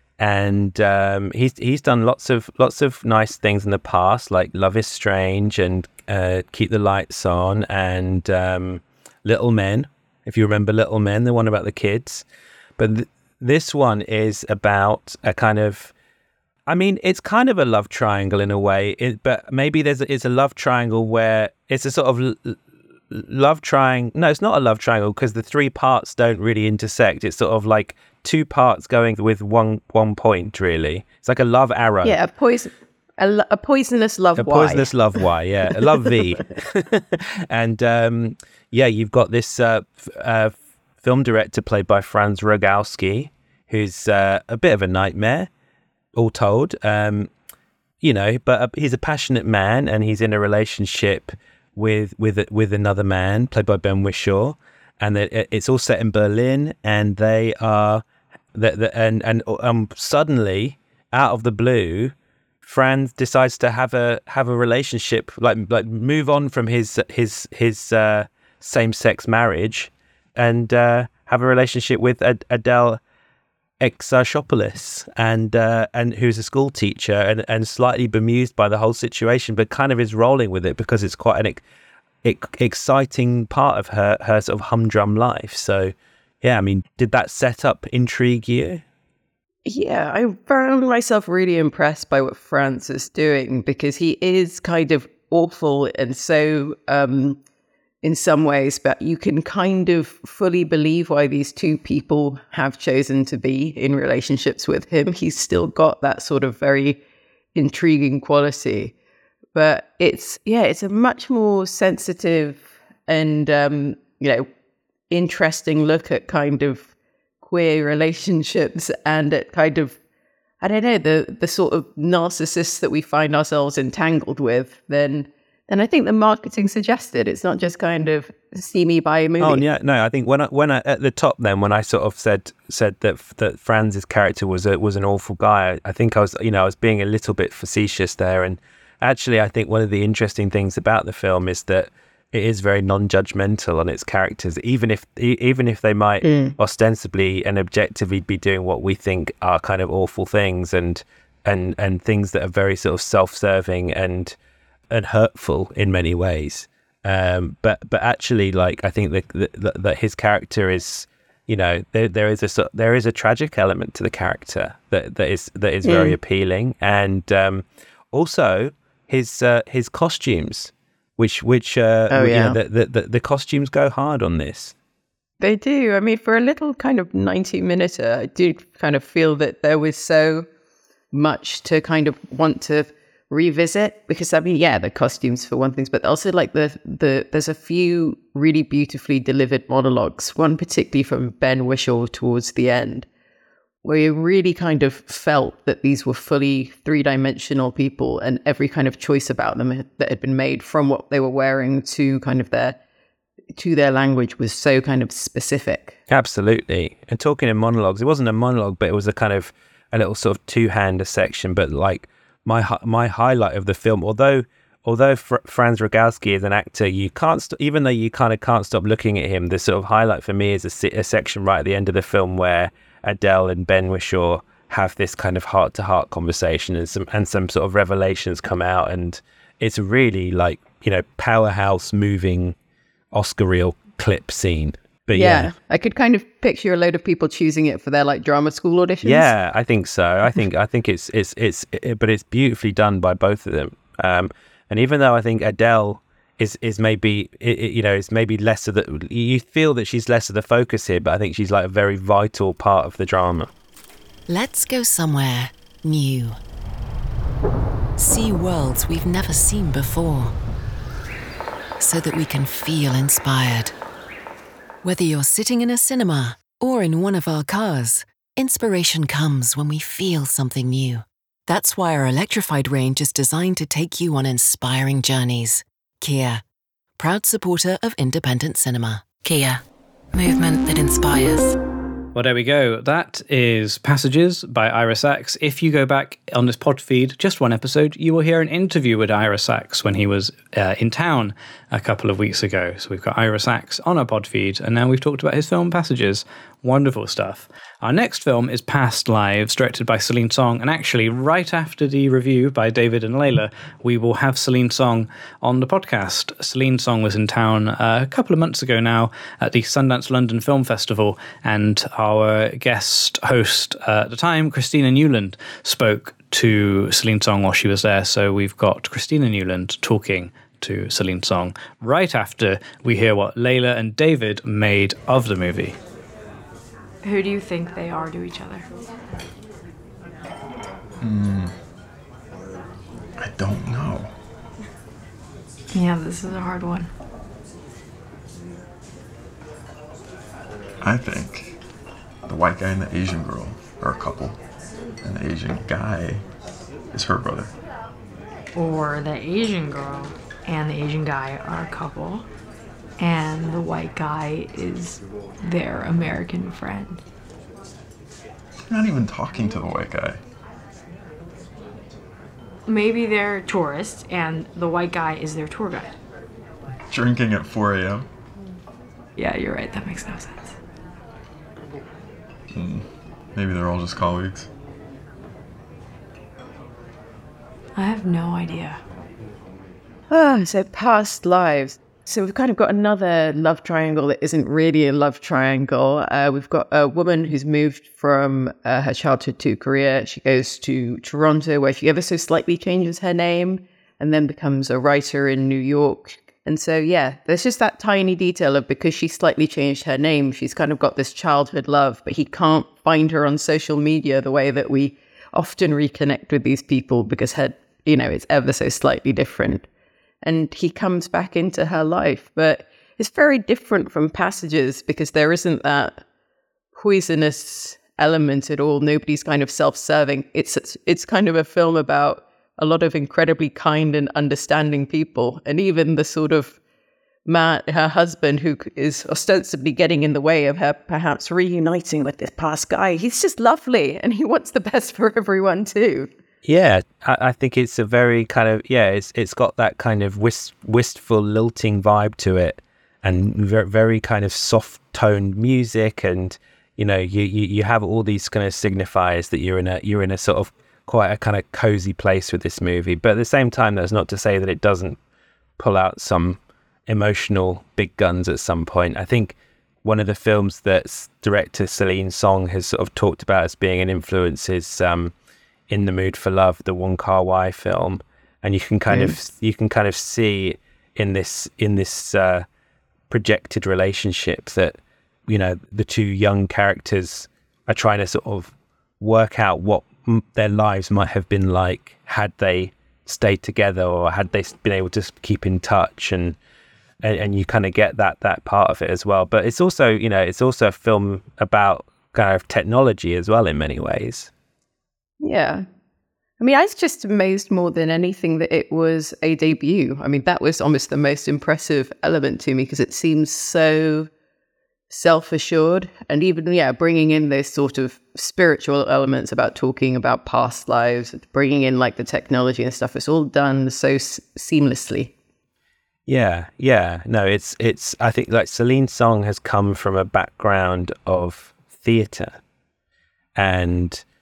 and um, he's he's done lots of lots of nice things in the past, like Love Is Strange and uh, Keep the Lights On and um, Little Men. If you remember Little Men, the one about the kids, but. Th- this one is about a kind of I mean, it's kind of a love triangle in a way, it, but maybe there's a, it's a love triangle where it's a sort of l- love triangle. No, it's not a love triangle because the three parts don't really intersect. It's sort of like two parts going with one one point. Really, it's like a love arrow. Yeah, a poison A, lo- a poisonous love. a poisonous love why yeah a love v and um yeah you've got this uh, f- uh film director played by franz rogowski who's uh, a bit of a nightmare all told um you know but uh, he's a passionate man and he's in a relationship with with with another man played by ben Whishaw, and it, it- it's all set in berlin and they are the, the, and and um suddenly out of the blue Franz decides to have a have a relationship, like like move on from his his his uh, same sex marriage, and uh, have a relationship with Ad- Adele Exarchopoulos, and uh, and who's a school teacher, and, and slightly bemused by the whole situation, but kind of is rolling with it because it's quite an ex- exciting part of her her sort of humdrum life. So, yeah, I mean, did that setup intrigue you? Yeah, I found myself really impressed by what Franz is doing because he is kind of awful and so um in some ways, but you can kind of fully believe why these two people have chosen to be in relationships with him. He's still got that sort of very intriguing quality. But it's yeah, it's a much more sensitive and um, you know, interesting look at kind of queer relationships and at kind of I don't know the the sort of narcissists that we find ourselves entangled with. Then then I think the marketing suggested it's not just kind of see me buy a movie. Oh yeah, no. I think when I when I at the top then when I sort of said said that that Franz's character was a, was an awful guy, I think I was you know I was being a little bit facetious there. And actually, I think one of the interesting things about the film is that it is very non-judgmental on its characters, even if even if they might hmm. ostensibly and objectively be doing what we think are kind of awful things and and and things that are very sort of self-serving and and hurtful in many ways. Um, but but actually, like I think that that, his character is, you know, there there is a there is a tragic element to the character that that is that is very appealing, and um, also his uh, his costumes, which which uh, Oh, you know, yeah. the, the the the costumes go hard on this. They do. I mean, for a little kind of 90 minute, I do kind of feel that there was so much to kind of want to revisit because I mean, yeah, the costumes for one thing, but also like the the there's a few really beautifully delivered monologues. One particularly from Ben Whishaw towards the end, where you really kind of felt that these were fully three dimensional people, and every kind of choice about them that had been made from what they were wearing to kind of their to their language was so kind of specific. Absolutely. And talking in monologues, it wasn't a monologue, but it was a kind of a little sort of two-hander section. But like my my highlight of the film, although although Fr- Franz Rogowski is an actor, you can't st- even though you kind of can't stop looking at him. The sort of highlight for me is a, a section right at the end of the film where Adele and Ben Whishaw have this kind of heart-to-heart conversation, and some and some sort of revelations come out, and it's really like you know powerhouse moving Oscar reel clip scene. But Yeah. yeah. I could kind of picture a load of people choosing it for their like drama school auditions. Yeah, I think so. I think I think it's it's it's it, but it's beautifully done by both of them. Um, and even though I think Adele is is maybe i i- you know is maybe less of the you feel that she's less of the focus here, but I think she's like a very vital part of the drama. Let's go somewhere new. See worlds we've never seen before. So that we can feel inspired. Whether you're sitting in a cinema or in one of our cars, inspiration comes when we feel something new. That's why our electrified range is designed to take you on inspiring journeys. Kia, proud supporter of independent cinema. Kia, movement that inspires. Well, there we go. That is Passages by Ira Sachs. If you go back on this pod feed, just one episode, you will hear an interview with Ira Sachs when he was uh, in town a couple of weeks ago. So we've got Ira Sachs on our pod feed, and now we've talked about his film Passages. Wonderful stuff. Our next film is Past Lives, directed by Celine Song. And actually, right after the review by David and Leila, we will have Celine Song on the podcast. Celine Song was in town uh, a couple of months ago now at the Sundance London Film Festival, and our guest host at the time, Christina Newland, spoke to Celine Song while she was there. So we've got Christina Newland talking to Celine Song right after we hear what Leila and David made of the movie. Who do you think they are to each other? Hmm. I don't know. Yeah, this is a hard one. I think the white guy and the Asian girl are a couple, and the Asian guy is her brother. Or the Asian girl and the Asian guy are a couple, and the white guy is their American friend. You're not even talking to the white guy. Maybe they're tourists and the white guy is their tour guide. Drinking at 4 a.m. Yeah, you're right. That makes no sense. Maybe they're all just colleagues. I have no idea. Ah, so past lives. So we've kind of got another love triangle that isn't really a love triangle. Uh, we've got a woman who's moved from uh, her childhood to Korea. She goes to Toronto, where she ever so slightly changes her name, and then becomes a writer in New York. And so, yeah, there's just that tiny detail of because she slightly changed her name, she's kind of got this childhood love, but he can't find her on social media the way that we often reconnect with these people because her, you know, it's ever so slightly different and he comes back into her life. But it's very different from Passages because there isn't that poisonous element at all. Nobody's kind of self-serving. It's it's, it's kind of a film about a lot of incredibly kind and understanding people, and even the sort of her husband, who is ostensibly getting in the way of her perhaps reuniting with this past guy. He's just lovely, and he wants the best for everyone too. Yeah, I, I think it's a very kind of yeah, it's it's got that kind of wist, wistful, lilting vibe to it, and very, very kind of soft toned music, and you know, you, you you have all these kind of signifiers that you're in a you're in a sort of quite a kind of cozy place with this movie, but at the same time, that's not to say that it doesn't pull out some emotional big guns at some point. I think one of the films that director Celine Song has sort of talked about as being an influence is um, in the Mood for Love, the Wong Kar Wai film, and you can kind of you can kind of see in this in this uh, projected relationship that you know the two young characters are trying to sort of work out what m- their lives might have been like had they stayed together or had they been able to keep in touch. And and, and you kind of get that that part of it as well. But it's also you know it's also a film about kind of technology as well in many ways Yeah. I mean, I was just amazed more than anything that it was a debut. I mean, that was almost the most impressive element to me because it seems so self assured. And even, yeah, bringing in those sort of spiritual elements about talking about past lives, bringing in like the technology and stuff, it's all done so s- seamlessly. Yeah, yeah. No, it's it's I think like Celine Song has come from a background of theater. And